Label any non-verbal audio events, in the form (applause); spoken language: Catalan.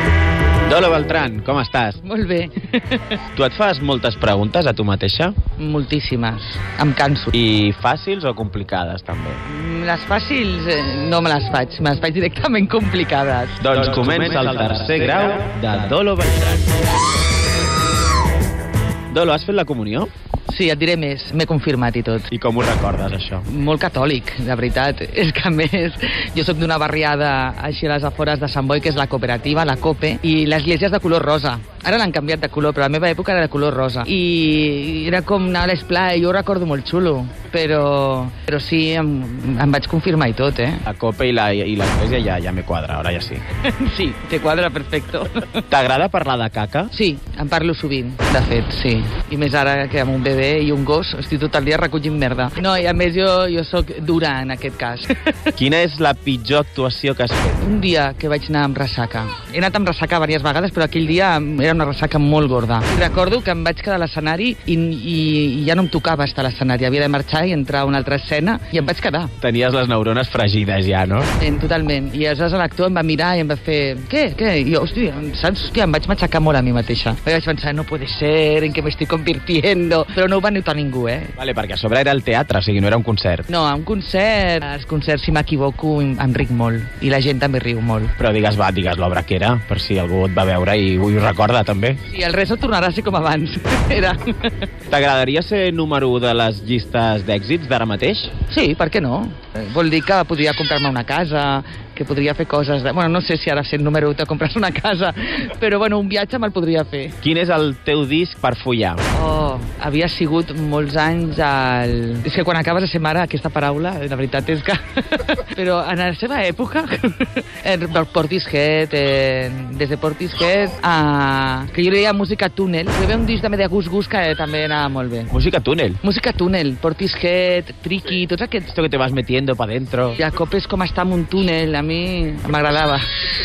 Dolo Beltran, com estàs? Molt bé. Tu et fas moltes preguntes a tu mateixa? (laughs) Moltíssimes. Em canso. I fàcils o complicades, també? Mm, Les fàcils eh, no me les faig, me les faig directament complicades. Doncs, comença el tercer grau de Dolo Beltran. Dolo, has fet la comunió? Sí, et diré més, m'he confirmat i tot. I com ho recordes, això? Molt catòlic, de veritat. (laughs) És que, a més, jo sóc d'una barriada així a les afores de Sant Boi, que és la cooperativa, la COPE, i l'església és de color rosa. Ara l'han canviat de color, però a la meva època era de color rosa. I era com anar a l'esplai, jo ho recordo molt xulo, però, però sí, em, em vaig confirmar i tot, eh? La copa i la, i l'església ja, ja me quadra, ara ja sí. (laughs) Sí, te quadra perfecto. T'agrada parlar de caca? Sí, en parlo sovint, de fet, sí. I més ara que amb un bebè i un gos estic tot el dia recollint merda. No, i a més jo, jo sóc dura en aquest cas. Quina és la pitjor actuació que has fet? un dia que vaig anar amb ressaca. He anat amb ressaca diverses vegades, però aquell dia era una ressaca molt gorda. I recordo que em vaig quedar a l'escenari i, i, i ja no em tocava estar a l'escenari. Havia de marxar i entrar a una altra escena i em vaig quedar. Tenies les neurones fregides ja, no? En, totalment. I aleshores l'actor em va mirar i em va fer... Què? Què? I jo, hòstia, em- saps? Hòstia, em vaig matxacar molt a mi mateixa. Perquè vaig pensar, no puede ser, en què m'estic convirtiendo. Però no ho va notar ningú, eh? Vale, perquè a sobre era el teatre, o sigui, no era un concert. No, a un concert, als concerts, si m'equivoco, em em ric molt. I la gent també riu molt. Però digues, va, digues l'obra que era, per si algú et va veure i ho recorda, també. I el resto tornarà a ser com abans. (laughs) Era... T'agradaria ser número 1 de les llistes d'èxits d'ara mateix? Sí, per què no? Eh, Vol dir que podria comprar-me una casa, que podria fer coses... De... Bueno, no sé si ara sent número 1 te compres una casa, però bueno, un viatge me'l podria fer. Quin és el teu disc per follar? Oh, havia sigut molts anys al... És que quan acabes de ser mare, aquesta paraula, la veritat és que... (laughs) Però en la seva època, (laughs) en Portishead, en... des de Portishead, a... que jo li deia música túnel, hi havia un disc també de Gus Gus que també anava molt bé. Música túnel. Música túnel, Portishead, Tricky, tots aquests Esto que te vas metiendo pa dentro. I a cop és com estar en un túnel, a mi m'agradava.